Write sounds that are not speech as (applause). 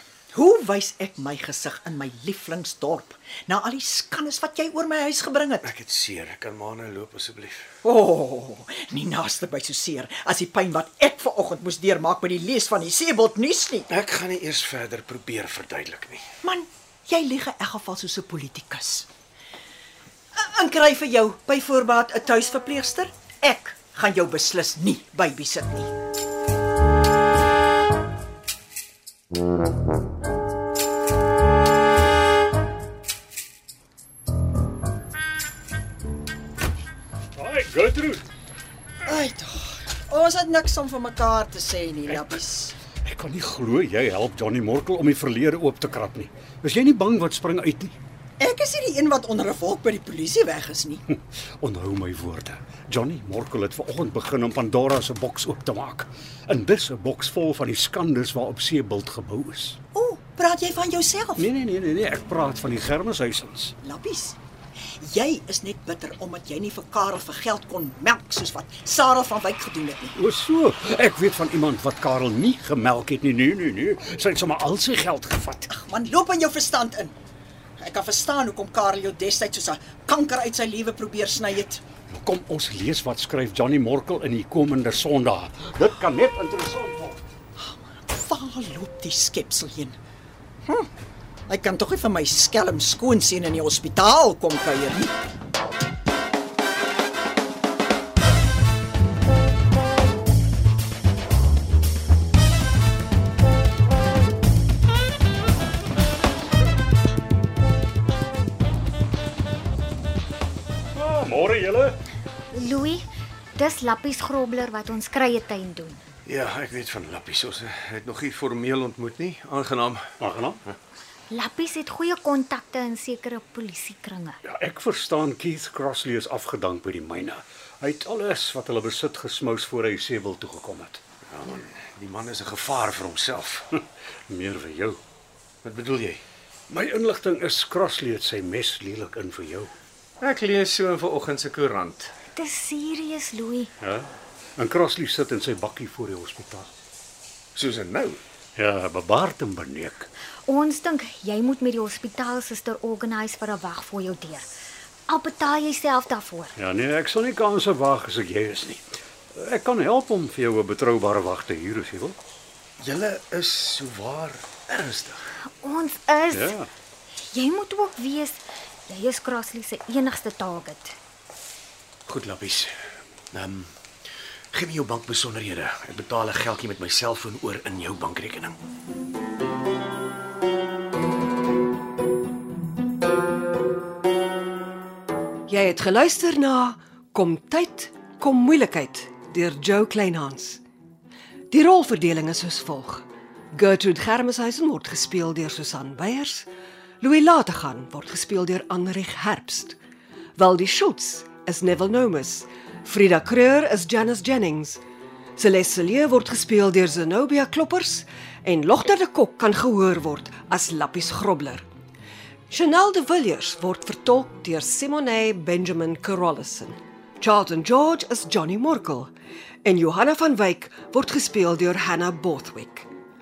hoe wys ek my gesig in my lieflingsdorp na al die skandes wat jy oor my huis gebring het? Ek het seer. Ek kan maar nou loop asseblief. O, oh, nie naaste by so seer as die pyn wat ek ver oggend moes deurmaak met die lees van die Seebult nuus nie. Ek gaan nie eers verder probeer verduidelik nie. Man, jy lieg in elk geval soos 'n politikus. En- En kry vir jou byvoorbeeld 'n tuisverpleegster? Ek gaan jou beslis nie babysit nie. Haai, Gertrude. Ai tog. Ons het niks om vir mekaar te sê nie, lappies. Ek kan nie glo jy help Johnny Morkel om die verlede oop te krap nie. Was jy nie bang wat spring uit nie? Ek is nie die een wat onder 'n volk by die polisie weg is nie. Onthou my woorde. Johnny Morkel het vanoggend begin om Pandora se boks oop te maak. En dis 'n boks vol van die skandes waarop Seebult gebou is. (laughs) O, praat jy van jouself? Nee nee nee nee, nee ek praat van die Germishuisens. Lappies. Jy is net bitter omdat jy nie vir Karel vir geld kon melk soos wat Sarah van Wyk gedoen het nie. O so, ek weet van iemand wat Karel nie gemelk het nie. Nee nee nee, sy het sommer al sy geld gevat. Ag man, loop aan jou verstand in. Ek kan verstaan hoekom Karel jou destyds soos 'n kanker uit sy lewe probeer sny het. Kom ons lees wat skryf Johnny Morkel in die komende Sondag. Dit kan net interessant word. Waar loop die skepsel heen? Hm. Hy kan tog nie vir my skelm skoon sien in die hospitaal kom kuier nie. Ah, Môre julle. Louis, dis Lappies Grobler wat ons krye tuin doen. Ja, ek weet van Lappies. Ons het nog nie formeel ontmoet nie. Aangenaam. Aangenaam. Lappies het goeie kontakte in sekere polisiekringe. Ja, ek verstaan Keith Crossley is afgedank by die myne. Hy het alles wat hulle besit gesmous voor hy Sebel toe gekom het. Ja man, die man is 'n gevaar vir homself. (laughs) Meer vir jou. Wat bedoel jy? My inligting is Crossley het sy mes lelik in vir jou. Ek lees so in vanoggend se koerant. Dis serieus, Louis. Ja. En Crossley sit in sy bakkie voor die hospitaal. Susan nou. Ja, bebaard en beneek. Ons dink jy moet met die hospitaalsuster organise vir 'n wag voor jou deur. Al betaal jy self daarvoor. Ja nee, ek sal nie kanse waag as ek jy is nie. Ek kan help om vir jou 'n betroubare wag te huur as jy wil. Julle is souwaar ernstig. Ons is Ja. Jy moet ook weet jy is Crossley se enigste target. Goed Lappies. Ehm um, gee my jou bankbesonderhede. Ek betaal 'n geldjie met my selfoon oor in jou bankrekening. Jy het geluister na Kom tyd, kom moeilikheid deur Jo Kleinhans. Die rolverdeling is soos volg: Gertrude Germeshuisen word gespeel deur Susan Beyers, Louis Lategan word gespeel deur Anrich Herbst, Waldie Schultz is Neville Nomus, Frida Kreur is Janice Jennings. Celeste Lee word gespeel deur Zenobia Kloppers en Logter de Kok kan gehoor word as Lappies Grobler. Chanel de Villiers word vertolk deur Simone Benjamin Carolison. Charlton George is Johnny Morkel en Johanna van Wyk word gespeel deur Hannah Bothwick.